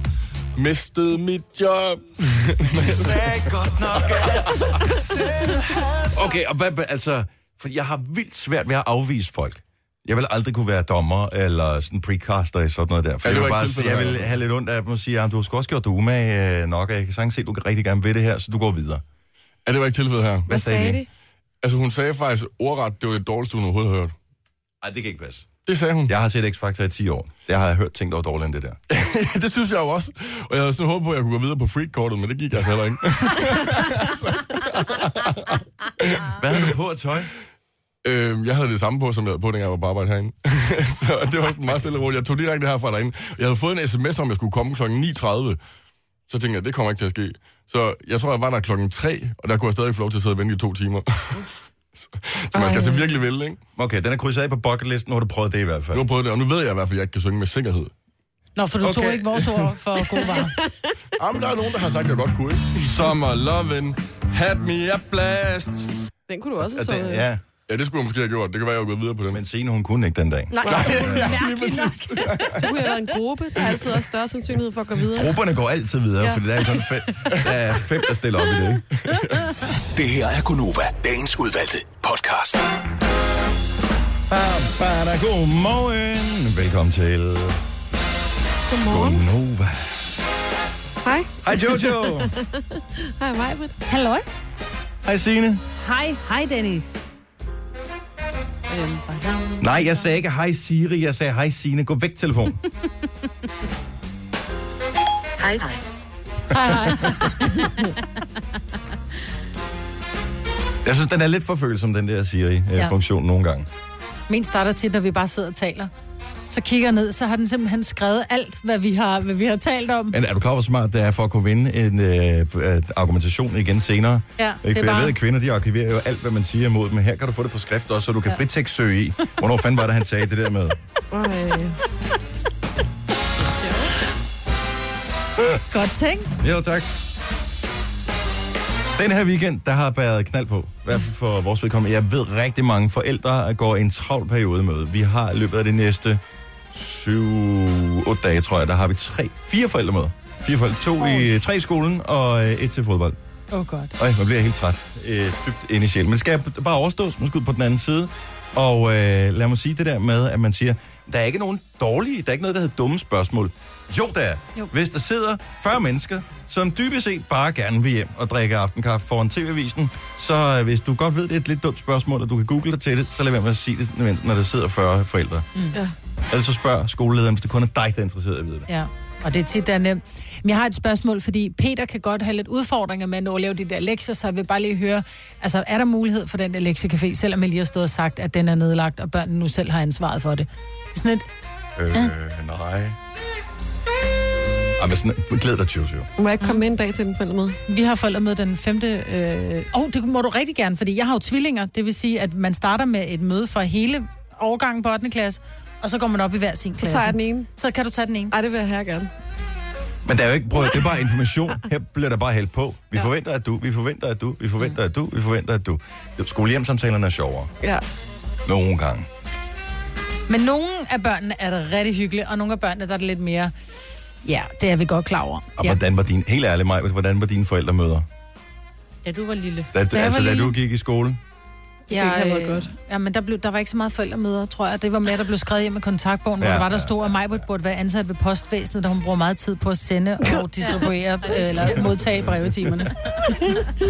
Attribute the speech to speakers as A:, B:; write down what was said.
A: Mistede mit job.
B: sagde godt nok, at jeg selv havde
C: Okay, og hvad, altså, for jeg har vildt svært ved at afvise folk. Jeg vil aldrig kunne være dommer eller sådan precaster i sådan noget der. For
A: Ja,
C: ja,
A: det
C: jeg,
A: var ikke
C: vil bare, sige,
A: tilfældet,
C: jeg vil
A: ja.
C: have lidt ondt af dem og sige, at du har sgu også gjort dig umage øh, nok, og jeg kan sagtens se, at du rigtig gerne vil det her, så du går videre.
A: Ja, det var ikke tilfældet her.
C: Hvad sagde de?
A: Altså, hun sagde faktisk ordret, det var det dårligste, hun overhovedet har hørt.
C: Nej, det kan ikke passe.
A: Det sagde hun.
C: Jeg har set X-Factor i 10 år. Jeg har hørt ting, der var dårligere end det der.
A: det synes jeg jo også. Og jeg havde sådan håbet på, at jeg kunne gå videre på freakkortet, men det gik altså heller ikke.
C: Hvad havde du på at tøj?
A: øhm, jeg havde det samme på, som jeg havde på, dengang jeg var på arbejde herinde. så det var sådan meget stille og roligt. Jeg tog direkte herfra derinde. Jeg havde fået en sms om, at jeg skulle komme kl. 9.30. Så tænkte jeg, det kommer ikke til at ske. Så jeg tror, jeg var der klokken 3, og der kunne jeg stadig få lov til at sidde og vente i to timer. så, så man skal altså virkelig vælge, ikke?
C: Okay, den er krydset af på bucketlisten. Nu har du prøvet det i hvert fald.
A: Nu har jeg prøvet det, og nu ved jeg i hvert fald, at jeg ikke kan synge med sikkerhed.
D: Nå, for du okay.
C: Okay.
D: tog ikke vores ord for gode varer.
A: Ah, men der er nogen, der har sagt, at jeg godt kunne, ikke? Summer lovin', had me a blast.
E: Den kunne du også have
C: Ja, den,
E: sunget.
C: ja,
A: Ja, det skulle jeg måske have gjort. Det kan være, jeg var gået videre på den.
C: men Signe, hun kunne ikke den dag.
F: Nej,
A: lige præcis.
E: Så kunne jeg være en gruppe. Der er altid også større sandsynlighed for at gå videre.
C: Grupperne går altid videre, ja.
E: Ja.
C: fordi der er kun fem, der, er fem, der stiller op i det, ikke?
G: Det her er Gunova, dagens udvalgte podcast.
C: Bada, godmorgen. Velkommen til
E: Godmorgen.
C: Gonova.
E: Hej.
C: Hej Jojo.
E: Hej, Majbrit.
F: Halløj.
C: Hej Signe.
F: Hej, hej Dennis.
C: Nej, jeg sagde ikke hej Siri, jeg sagde hej Signe. Gå væk telefon.
H: Hej, hej.
C: Jeg synes, den er lidt for følsom, den der
D: Ja.
C: Siri-funktion nogle gange.
D: Min starter tit, når vi bare sidder og taler. Så kigger jeg ned, så har den simpelthen skrevet alt, hvad vi har, hvad vi har talt om.
C: Men er du klar over, hvor smart det er for at kunne vinde en øh, øh, argumentation igen senere?
D: Ja,
C: Ikke,
D: det
C: for
D: er
C: jeg ved,
D: bare...
C: at kvinder de arkiverer jo alt, hvad man siger imod dem. Her kan du få det på skrift også, så du kan ja. fritekssøge i. Hvornår fanden var det, han sagde det der med?
E: Ej.
D: Godt tænkt.
C: Jo, tak. Den her weekend, der har været knald på, i hvert fald for vores vedkommende. Jeg ved rigtig mange forældre går en travl periode med. Vi har i løbet af de næste 7-8 dage, tror jeg, der har vi tre, fire forældre med. Fire forældre, to i tre i skolen og øh, et til fodbold.
D: Åh, oh, godt.
C: Øj, man bliver helt træt. Øh, dybt inde i sjælen. Men det skal bare overstås. Man skal ud på den anden side. Og øh, lad mig sige det der med, at man siger, der er ikke nogen dårlige, der er ikke noget, der hedder dumme spørgsmål. Jo, der er. Jo. Hvis der sidder 40 mennesker, som dybest set bare gerne vil hjem og drikke aftenkaffe foran tv-avisen, så øh, hvis du godt ved, det er et lidt dumt spørgsmål, og du kan google dig til det, så lad være med at sige det, når der sidder 40 forældre. Mm.
E: Ja.
C: Ellers så spørg skolelederen, hvis det kun er dig, der er interesseret i at vide det.
D: Ja. Og Og det er tit, der er nemt. Men jeg har et spørgsmål, fordi Peter kan godt have lidt udfordringer med at nå at lave de der lektier, så jeg vil bare lige høre, altså er der mulighed for den der lektiecafé, selvom jeg lige har stået og sagt, at den er nedlagt, og børnene nu selv har ansvaret for det? Sådan et,
C: Øh, nej. Ej, men sådan, glæd dig, Jojo.
E: Må jeg ikke komme med en dag til den forældremøde?
D: vi har forældremøde den 5. Øh, oh, det må du rigtig gerne, fordi jeg har jo tvillinger. Det vil sige, at man starter med et møde for hele årgangen på 8. klasse, og så går man op i hver sin
E: Så
D: klasse.
E: tager jeg den ene.
D: så kan du tage den ene.
E: Ej, det vil jeg her gerne.
C: Men der er jo ikke, prøv, at- det er bare information. Her bliver der bare hældt på. Vi forventer, at du, vi forventer, at du, vi forventer, at du, vi forventer, at du. Skolehjemsamtalerne er sjovere.
E: Ja.
C: Nogle gange.
D: Men nogle af børnene er det rigtig hyggelige, og nogle af børnene der er det lidt mere... Ja, det er vi godt klar over.
C: Og
D: Ja.
C: hvordan var din, helt ærligt mig, hvordan var dine forældre møder?
F: Da du var lille.
C: Da,
D: jeg
C: altså,
D: var
C: da
D: lille-
C: du gik i skole?
E: Det kan jeg meget godt.
D: øh, Ja, men der, blev, der var ikke så meget forældremøder, tror jeg. Det var mere, der blev skrevet hjem med kontaktbogen, ja,
C: Ja,
D: hvor der var der
C: ja,
D: stod, at Majbert burde være ansat ved postvæsenet, da hun bruger meget tid på at sende og distribuere øh, eller modtage brevetimerne.